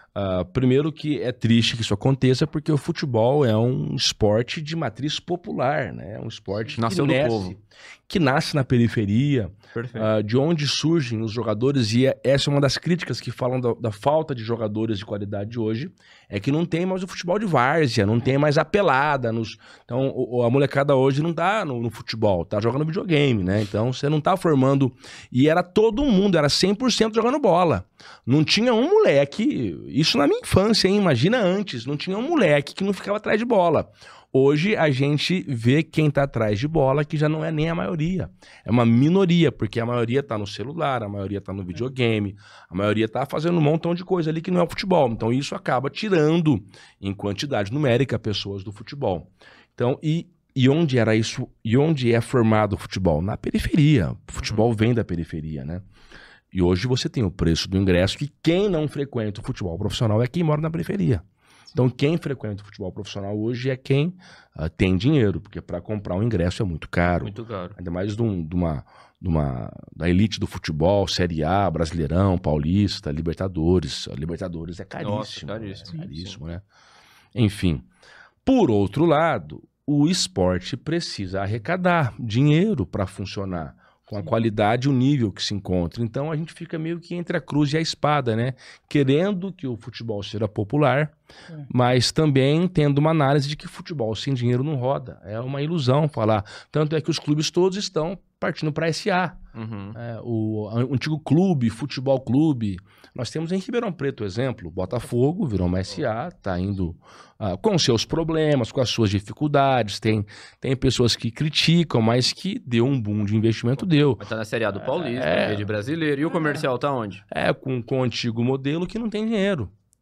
Ah, primeiro que é triste que isso aconteça, porque o futebol é um esporte de matriz popular, né? É um esporte Nasceu do que, nasce, povo. que nasce na periferia, Perfeito. ah, de onde surgem os jogadores, e é- essa é uma das críticas que falam da, da falta de jogadores de qualidade de hoje, é que não tem mais o futebol de várzea, não tem mais a pelada. Nos... Então, o- o- a molecada hoje não tá no, no futebol, tá jogando videogame, né? Então, você não tá formando. E era todo mundo, era 100% jogando bola. Não tinha um moleque, isso na minha infância, hein? Imagina antes, não tinha um moleque que não ficava atrás de bola. Hoje a gente vê quem tá atrás de bola, que já não é nem a maioria. É uma minoria, porque a maioria tá no celular, a maioria tá no videogame, a maioria tá fazendo um montão de coisa ali que não é o futebol. Então isso acaba tirando, em quantidade numérica, pessoas do futebol. Então, e, e onde era isso? E onde é formado o futebol? Na periferia. O futebol vem da periferia, né? E hoje você tem o preço do ingresso que quem não frequenta o futebol profissional é quem mora na periferia. Então, quem frequenta o futebol profissional hoje é quem ah, tem dinheiro, porque para comprar um ingresso é muito caro. Muito caro. Ainda mais de, um- de uma, de uma- da elite do futebol, Série A, Brasileirão, Paulista, Libertadores. A Libertadores é caríssimo. Nossa, caríssimo. né? Caríssimo, né? Enfim. Por outro lado, o esporte precisa arrecadar dinheiro para funcionar. Com a qualidade e o nível que se encontra. Então a gente fica meio que entre a cruz e a espada, né? Querendo que o futebol seja popular, mas também tendo uma análise de que futebol sem dinheiro não roda. É uma ilusão falar. Tanto é que os clubes todos estão partindo para SA. Uhum. É, o an- antigo clube, futebol clube. Nós temos em Ribeirão Preto, exemplo, Botafogo virou uma SA, está indo ah, com seus problemas, com as suas dificuldades. Tem, tem pessoas que criticam, mas que deu um boom de investimento, deu. Mas tá na Série A do Paulista, É. na rede brasileira. E o comercial tá onde? É, com, com o antigo modelo que não tem dinheiro.